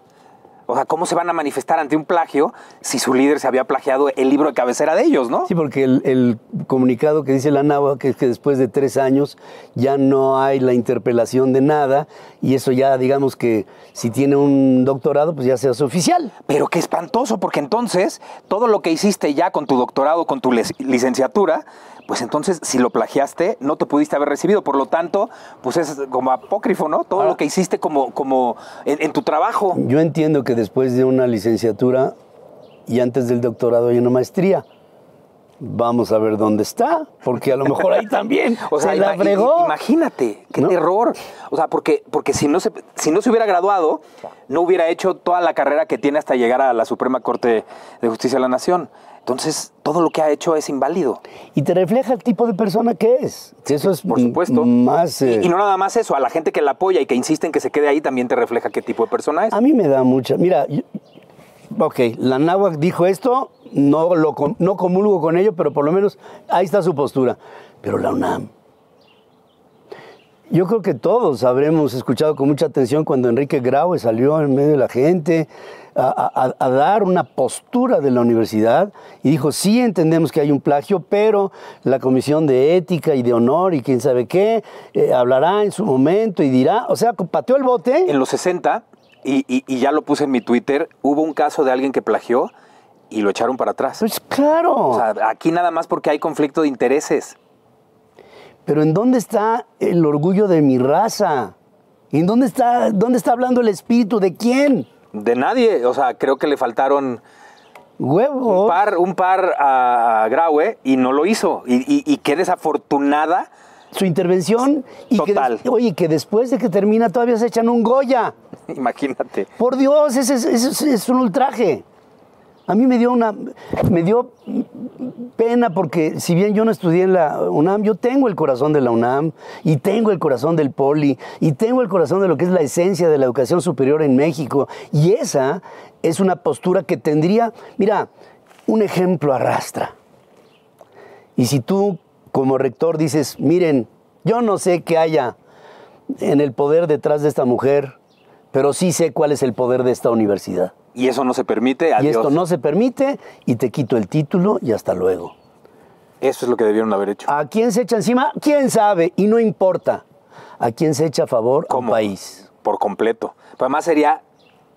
O sea, ¿cómo se van a manifestar ante un plagio si su líder se había plagiado el libro de cabecera de ellos, no? Sí, porque el, el comunicado que dice la NAWA, que es que después de tres años ya no hay la interpelación de nada, y eso ya, digamos que si tiene un doctorado, pues ya se hace oficial. Pero qué espantoso, porque entonces todo lo que hiciste ya con tu doctorado, con tu licenciatura, pues entonces si lo plagiaste, no te pudiste haber recibido. Por lo tanto, pues es como apócrifo, ¿no? Todo lo que hiciste como, como en, en tu trabajo. Yo entiendo que después de una licenciatura y antes del doctorado hay una maestría. Vamos a ver dónde está, porque a lo mejor ahí también O sea, se la fregó. Imagínate, qué ¿No? terror. O sea, porque, porque si, no se, si no se hubiera graduado, no hubiera hecho toda la carrera que tiene hasta llegar a la Suprema Corte de Justicia de la Nación. Entonces, todo lo que ha hecho es inválido. Y te refleja el tipo de persona que es. Eso es Por supuesto. más... eh, Y no nada más eso, a la gente que la apoya y que insiste en que se quede ahí también te refleja qué tipo de persona es. A mí me da mucha. Mira, yo- ok, la náhuatl dijo esto, no, lo, no comulgo con ello, pero por lo menos ahí está su postura. Pero la UNAM. Yo creo que todos habremos escuchado con mucha atención cuando Enrique Graue salió en medio de la gente a, a- a dar una postura de la universidad y dijo, sí entendemos que hay un plagio, pero la Comisión de Ética y de Honor y quién sabe qué eh, hablará en su momento y dirá, o sea, pateó el bote. En los 60, y, y- y ya lo puse en mi Twitter, hubo un caso de alguien que plagió y lo echaron para atrás. Pues claro. O sea, aquí nada más porque hay conflicto de intereses. Pero ¿en dónde está el orgullo de mi raza? ¿En dónde está, dónde está hablando el espíritu? ¿De quién? De nadie. O sea, creo que le faltaron un par, un par a Graue y no lo hizo. Y, y- y qué desafortunada. Su intervención. Y que Total. des- oye, que después de que termina todavía se echan un Goya. Imagínate. Por Dios, ese es, ese es- es un ultraje. A mí me dio una me dio pena porque si bien yo no estudié en la UNAM, yo tengo el corazón de la UNAM y tengo el corazón del Poli y tengo el corazón de lo que es la esencia de la educación superior en México y esa es una postura que tendría, mira, un ejemplo arrastra. Y si tú como rector dices, miren, yo no sé qué haya en el poder detrás de esta mujer, pero sí sé cuál es el poder de esta universidad. Y eso no se permite. Y Adiós. esto no se permite y te quito el título y hasta luego. Eso es lo que debieron haber hecho. ¿A quién se echa encima? ¿Quién sabe? Y no importa. ¿A quién se echa a favor? A un país. Por completo. Pero además sería